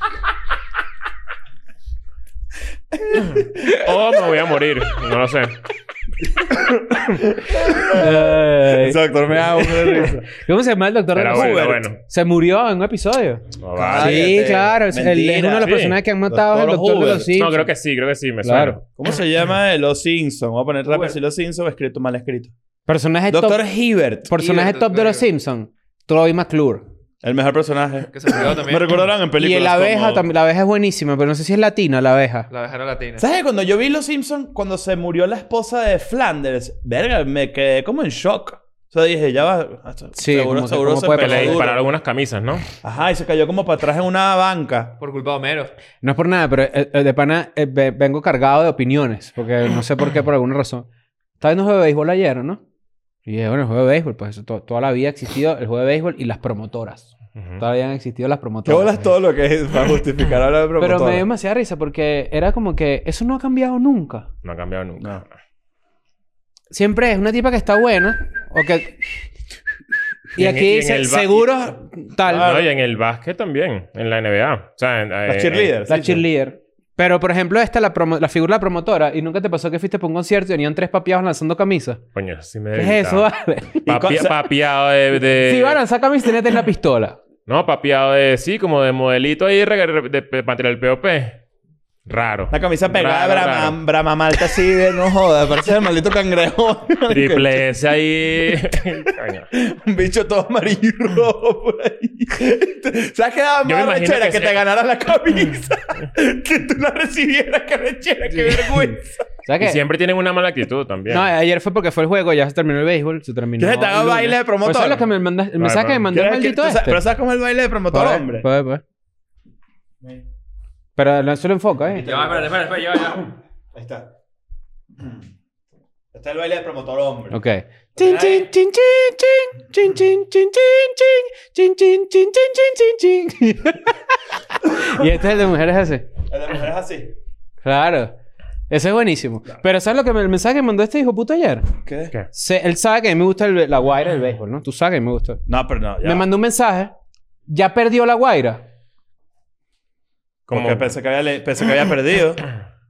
O me voy a morir. No lo sé. Ese doctor me da una risa. ¿Cómo se llama el doctor de Era los bueno, era Hubert. bueno. Se murió en un episodio. No, vale. sí, Cállate. claro. Es, el- es Mentira. uno de los Sí. personajes que han matado es el Doctor doctor de los Hoover. Simpsons. No, creo que sí, creo que sí, me suena. Claro. ¿Cómo se llama el Los Simpsons? Voy a poner rápido Hubert. si Los Simpsons escrito mal escrito. Personaje Doctor top, Hibbert. personaje Hubert, top de los Hubert. Simpsons. Troy McClure. El mejor personaje. Que se murió también. Me recordarán en Y películas. la abeja como- también. La abeja es buenísima, pero no sé si es latina la abeja. La abejera latina. ¿Sabes que cuando yo vi Los Simpsons, cuando se murió la esposa de Flanders, verga, me quedé como en shock. O sea, dije, ya va. hasta- Sí, como seguro, que seguro cómo se puede Que pegó le pasar. duro. dispararon unas camisas, ¿no? Ajá, y se cayó como para atrás en una banca. Por culpa de Homero. No es por nada, pero eh, eh, de pana eh, ve- vengo cargado de opiniones. Porque no sé por qué, por alguna razón. Estaba viendo un juego de béisbol ayer, ¿no? Y dije, bueno, el juego de béisbol, pues eso, to- toda la vida ha existido el juego de béisbol y las promotoras. Ujú. Todavía han existido las Qué promotoras. bolas todo lo que es para justificar ahora el Pero promotor. me dio demasiada risa porque era como que eso no ha cambiado nunca. No ha cambiado nunca. No. Siempre es una tipa que está buena o que... Y, Y en- aquí y en dice, el ba- seguro tal, Ah, No, y en el básquet también, en la NBA. O sea, en, Las eh, cheerleaders. la sí, sí. cheerleader. Pero, por ejemplo, esta, la, promo- la figura de la promotora. ¿Y nunca te pasó que fuiste para un concierto y venían tres papiados lanzando camisas? eh, Coño, sí me ¿Qué es eso, debilitaba. vale? Papi- Y cosa- Papiado de... de- Si van a lanzar camisas, tenés la pistola. No, papiado de... Sí, como de modelito ahí rega- de, de material POP. Raro. Una camisa pegada Raro, de Brahma, raro. Brahma Malta así de no joda. Parece el maldito cangrejo. Triple S ahí. Coño. Un bicho todo amarillo y rojo por ahí. ¿Sabes qué daba Yo me más imagino rechera? que Que, sea- te ganaras la camisa. que tú la recibieras. ¡Qué rechera! ¡Qué vergüenza! ¿Sabes Y qué? siempre tienen una mala actitud también. No, ayer fue porque fue el juego, ya se terminó el béisbol, se terminó. ¿Quieres que te haga el lunes. baile de promotor? Pues, ¿sabes lo que me mandaste? El Vale, mensaje que me vale. mandó el maldito ¿Tú sabes- este. Pero ¿sabes cómo es el baile de promotor, Pa' ver, hombre? pa' ver, pa' ver. Pero no se lo enfoca, ¿eh? Ya va, espérate, espérate, espérate, ya va, ya va. Ahí está. Está el baile de promotor, hombre. Ok. Chin, chin, chin, chin, chin, chin, chin, chin, chin, chin, chin, chin, chin, chin, chin, chin. Y este es el de mujeres ese. El de mujeres así. Claro. Ese es buenísimo. Pero ¿sabes lo que me- el mensaje que mandó este hijo puto ayer? ¿Qué? ¿Qué? Se- él sabe que a mí me gusta el- la guaira del béisbol, ¿no? Tú sabes que a mí me gusta. No, pero no. Me mandó un mensaje. Ya perdió la guaira. Como- Porque pensé que había, le- pensé que había perdido.